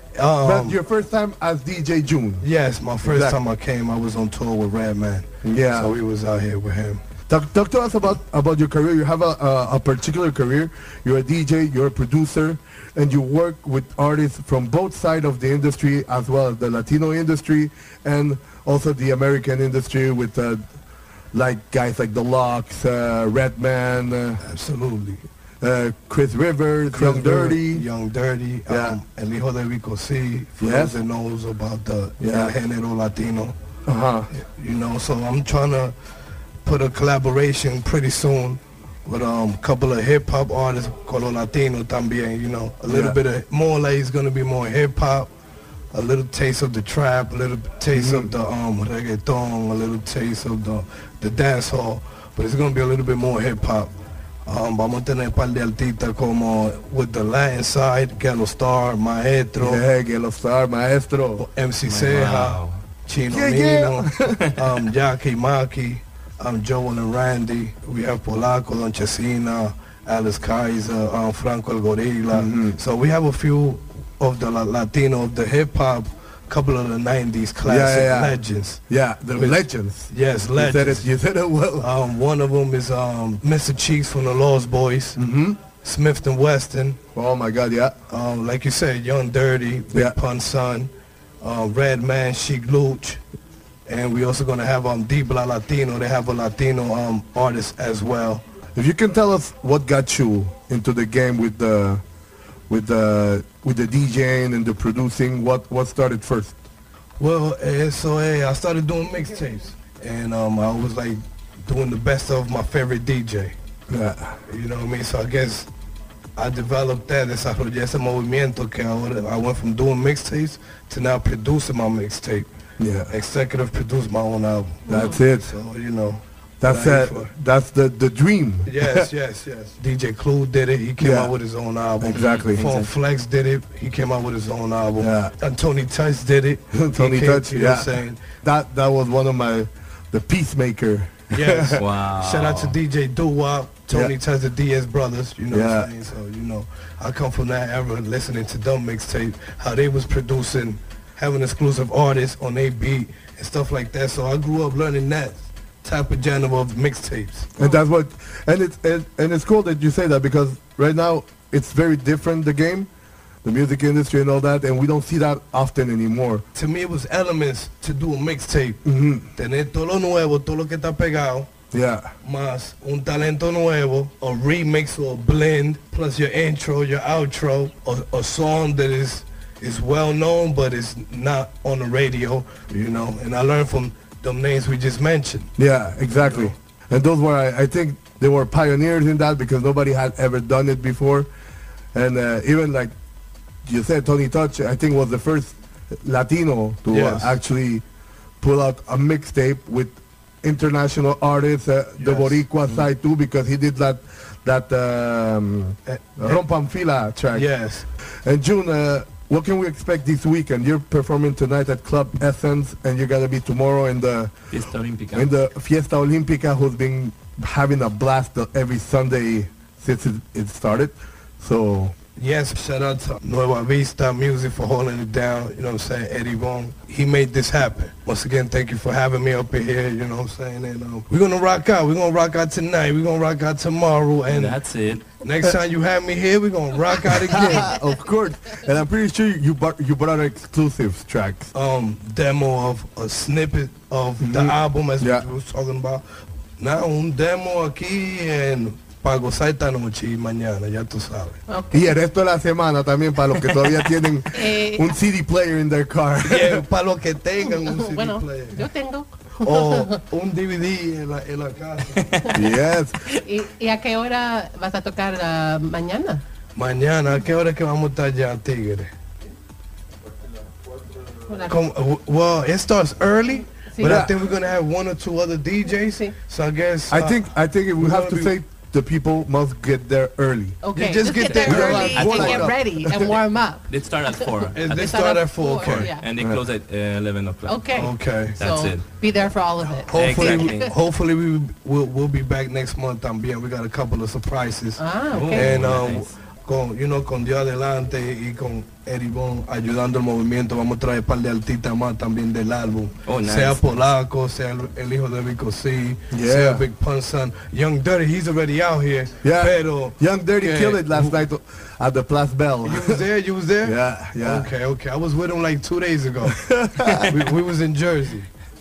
but Um, your first time as DJ June. yes, my first Exactly. time I came, I was on tour with Redman. Yeah. Mm-hmm. So we was out here with him. Talk, talk to us about, about your career. You have a, a, a particular career. You're a DJ, you're a producer, and you work with artists from both sides of the industry, as well as the Latino industry and also the American industry with uh, like guys like The Locks, uh, Redman, uh, Absolutely. uh, Chris Rivers, Young Dirty. Young Dirty. Yeah. Um, El Hijo de Rico C. For Yes. those that knows about the Yeah. El Género Latino. Uh-huh. You know, so I'm trying to put a collaboration pretty soon with um, a couple of hip hop artists called Latino también, you know. A little Yeah. bit of more like it's gonna be more hip hop, a little taste of the trap, a little taste Mm-hmm. of the um reggaeton, a little taste of the the dance hall. But it's gonna be a little bit more hip hop. Um, vamos a tener un par de artistas como with the Latin side, Ghetto Star, Maestro, Yeah, que lo star, maestro. MC Seja, Wow. Chino Yeah, Nino, um, Jackie Maki, um, Joel and Randy. We have Polaco, Don Chesina, Alice Kaiser, um, Franco El Gorilla. Mm-hmm. So we have a few of the la- Latino, of the hip hop, couple of the 90s classic yeah. legends. Yeah, the With- legends. Yes, You said it, legends. you said it well. Um, one of them is um, Mr. Cheeks from the Lost Boys, Mhm. Smith and Weston. Oh my God, yeah. Um, like you said, Young Dirty, Big Yeah. Pun Son, um, Red Man, Chic Luch, and we also gonna have um Dibla Latino. They have a Latino um artist as well. If you can tell us what got you into the game with the with the with the DJing and the producing, what what started first? Well, eh, so hey, I started doing mixtapes, and um I was like doing the best of my favorite DJ. Yeah. You know what I mean? So I guess I developed that, desarrollé ese movimiento que ahora I went from doing mixtapes to now producing my mixtape. Yeah. Executive produced my own album. That's it. So you know. That's what I aim that, for. that's the the dream. Yes, yes, yes. DJ Clue did it. He came Yeah. out with his own album. Exactly. Phone Flex did it. He came out with his own album. Yeah. And Tony Touch did it. He Tony came- Touch, You know what yeah. I'm saying? That that was one of my the peacemaker. Yes. Wow. Shout out to DJ Doo-Wop, Tony Yeah. Touch, the Diaz brothers. You know Yeah. what I'm saying? So, you know, I come from that era listening to them mixtape, how they was producing, having exclusive artists on their beat and stuff like that. So I grew up learning that type of genre of mixtapes. And that's what and it's and, and it's cool that you say that because right now it's very different the game, the music industry and all that, and we don't see that often anymore. to me it was elements to do a mixtape. Mhm. Tener todo lo nuevo, todo lo que está pegado, Yeah. más un talento nuevo, a remix or a blend, plus your intro, your outro, a, a song that is is well known but it's not on the radio, you know. And I learned from them names we just mentioned. Yeah, exactly. And those were, I, I think, they were pioneers in that because nobody had ever done it before. And uh, even like you said, Tony Touch, I think, was the first Latino to uh, Yes. actually pull out a mixtape with international artists, uh, the Yes. Mm-hmm. Boricua side too, because he did that that um, Eh, Rompamfila track. Yes. And June, uh, what can we expect this weekend? You're performing tonight at Club Essence, and you're gonna be tomorrow in the Fiesta Olímpica. in the Fiesta Olímpica, who's been having a blast uh, every Sunday since it, it started. So, Yes, shout out to Nueva Vista Music for holding it down. You know what I'm saying? Eddie Vaughn, he made this happen. Once again, thank you for having me up in here. You know what I'm saying? And um, we're gonna rock out. We're gonna rock out tonight. We're gonna rock out tomorrow. And And that's it. next time you have me here, we're gonna rock out again. of course, and I'm pretty sure you brought, you brought out exclusive tracks. um, demo of a snippet of the album as Yeah. we was talking about. Now un demo aquí en Pago esta noche y mañana, ya tú sabes. Y el resto de la semana también para los que todavía tienen Eh, un CD player in their car. Yeah, para los que tengan un CD bueno, player. yo tengo. o un DVD en la, en la casa. yes. ¿Y, y a qué hora vas a tocar ah, mañana? Mañana, ¿a qué hora es que vamos a estar ya, Tigre? Hola. Como- w- well, it starts early, Sí. but I Yeah. think we're going to have one or two other DJs. Sí. So I guess... I uh, think I think we we're have to gonna say be- the people must get there early. Okay, You just get there early and and get warm up. ready and warm up. They start at four, at uh, They the- start start at at four, four, okay. yeah. and they close at uh, eleven o'clock. Okay. Okay. That's so it. be there for all of it. Hopefully, Exactly. hopefully we will we'll be back next month también. We got a couple of surprises. Ah, Boom. okay. And um, Nice. con, you know, con Dios Adelante y con Eric Bon ayudando al movimiento, vamos a traer un par de artistas más también del álbum. Oh, nice. Sea Polaco, sea el, el hijo de Rico C, Yeah. sea Big Pun Son. Young Dirty, he's already out here. Yeah. Pero, Young Dirty que- killed it last night at the Place Bell. You was there? You was there? yeah, yeah. Okay, okay. I was with him like two days ago. we, we was in Jersey.